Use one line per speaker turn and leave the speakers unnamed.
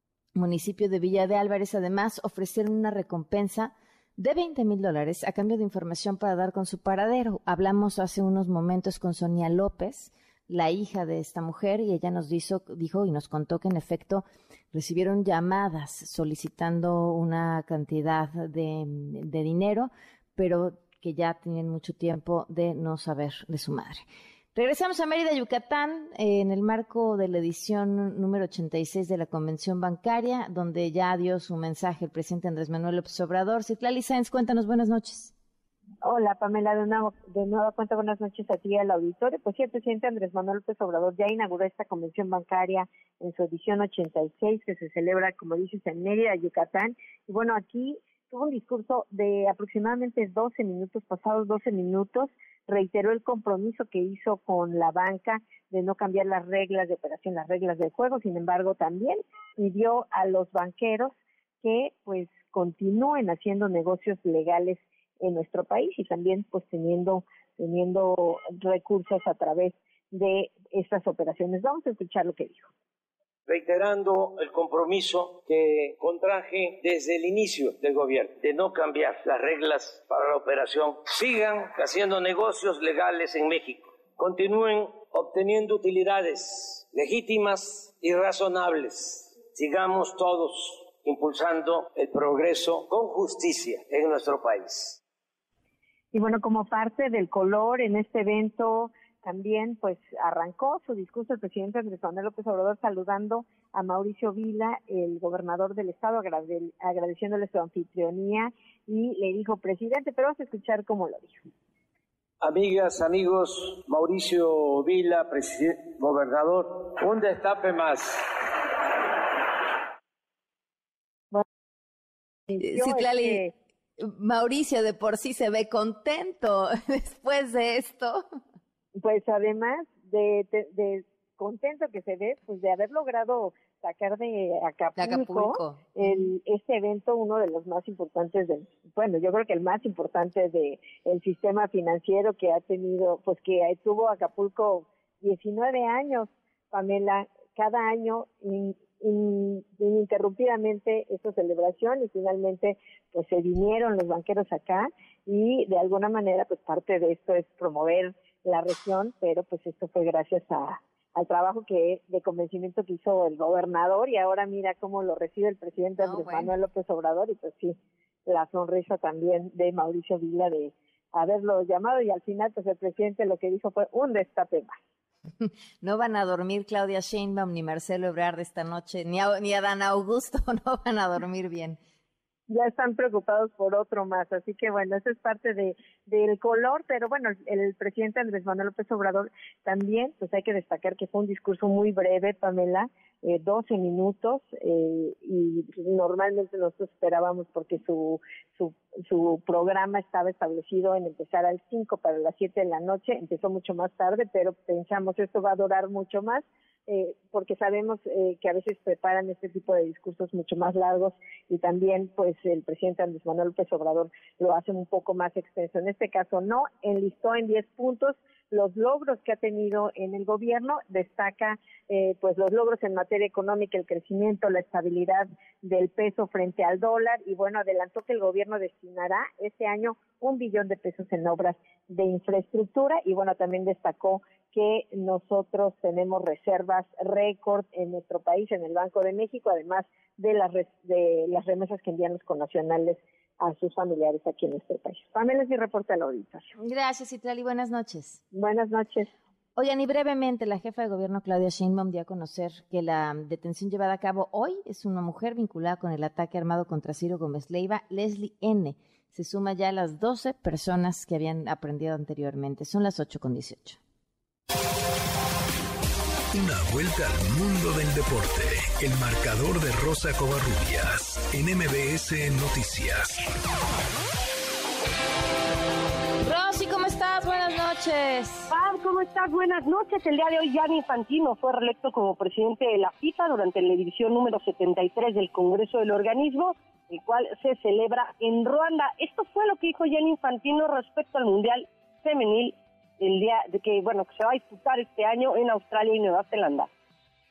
municipio de Villa de Álvarez. Además, ofrecieron una recompensa de 20 mil dólares a cambio de información para dar con su paradero. Hablamos hace unos momentos con Sonia López, la hija de esta mujer, y ella nos dijo, dijo y nos contó que en efecto recibieron llamadas solicitando una cantidad de, dinero, pero que ya tienen mucho tiempo de no saber de su madre. Regresamos a Mérida, Yucatán, eh, en el marco de la edición número 86 de la Convención Bancaria, donde ya dio su mensaje el presidente Andrés Manuel López Obrador. Citlali Sáenz, cuéntanos, buenas noches.
Hola Pamela, de nueva, de nueva cuenta buenas noches a ti al auditorio. Pues sí, el presidente Andrés Manuel López Obrador ya inauguró esta convención bancaria en su edición 86 que se celebra, como dices, en Mérida, Yucatán. Y bueno, aquí tuvo un discurso de aproximadamente 12 minutos, pasados 12 minutos, reiteró el compromiso que hizo con la banca de no cambiar las reglas de operación, las reglas del juego. Sin embargo, también pidió a los banqueros que pues continúen haciendo negocios legales en nuestro país y también pues teniendo teniendo recursos a través de estas operaciones. Vamos a escuchar lo que dijo.
reiterando el compromiso que contraje desde el inicio del gobierno de no cambiar las reglas para la operación. Sigan haciendo negocios legales en México. Continúen obteniendo utilidades legítimas y razonables. Sigamos todos impulsando el progreso con justicia en nuestro país.
Y bueno, como parte del color en este evento, también pues arrancó su discurso el presidente Andrés Manuel López Obrador saludando a Mauricio Vila, el gobernador del estado, agrade- agradeciéndole su anfitrionía y le dijo presidente, pero vamos a escuchar cómo lo dijo.
Amigas, amigos, Mauricio Vila, presidente, gobernador, un destape más.
Eh,
Yo,
Citlali,
este,
Mauricio de por sí se ve contento después de esto.
pues además de, de, de contento que se ve, pues de haber logrado sacar de Acapulco,
Acapulco.
El, este evento, uno de los más importantes del, bueno, yo creo que el más importante de el sistema financiero que ha tenido, pues que tuvo Acapulco 19 años, Pamela, cada año in- ininterrumpidamente esta celebración y finalmente pues se vinieron los banqueros acá y de alguna manera pues parte de esto es promover la región, pero pues esto fue gracias a, al trabajo que de convencimiento que hizo el gobernador y ahora mira cómo lo recibe el presidente
No,
Andrés
bueno.
Manuel López Obrador y pues sí, la sonrisa también de Mauricio Vila de haberlo llamado y al final pues el presidente lo que dijo fue un destape más.
No van a dormir Claudia Sheinbaum ni Marcelo Ebrard esta noche, ni, a, ni Adán Augusto, no van a dormir bien.
ya están preocupados por otro más, así que bueno, eso es parte de del color, pero bueno, el, el presidente Andrés Manuel López Obrador también, pues hay que destacar que fue un discurso muy breve, Pamela, eh, 12 minutos, eh, y normalmente nosotros esperábamos porque su, su, su programa estaba establecido en empezar al 5 para las 7 de la noche, empezó mucho más tarde, pero pensamos esto va a durar mucho más, eh, porque sabemos eh, que a veces preparan este tipo de discursos mucho más largos y también pues el presidente Andrés Manuel López Obrador lo hace un poco más extenso. En este caso no, enlistó en 10 puntos los logros que ha tenido en el gobierno, destaca eh, pues los logros en materia económica, el crecimiento, la estabilidad del peso frente al dólar. Y bueno, adelantó que el gobierno destinará este año un billón de pesos en obras de infraestructura. Y bueno, también destacó que nosotros tenemos reservas récord en nuestro país, en el Banco de México, además de las, de las remesas que envían los connacionales a sus familiares aquí en nuestro país. Pamela es mi reporte al auditorio.
Gracias, Itlali. Buenas noches.
Buenas noches.
Oigan, y brevemente, la jefa de gobierno Claudia Sheinbaum dio a conocer que la detención llevada a cabo hoy es una mujer vinculada con el ataque armado contra Ciro Gómez Leiva, Leslie N. Se suma ya a las 12 personas que habían aprendido anteriormente. Son las 8 con 18.
Una vuelta al mundo del deporte. El marcador de Rosa Covarrubias en MBS Noticias.
Rosy, ¿cómo estás? Buenas noches.
Pam, ¿cómo estás? Buenas noches. El día de hoy Gianni Infantino fue reelecto como presidente de la FIFA durante la edición número 73 del Congreso del organismo, el cual se celebra en Ruanda. Esto fue lo que dijo Gianni Infantino respecto al Mundial Femenil el día de que, bueno, que se va a disputar este año en Australia y Nueva Zelanda.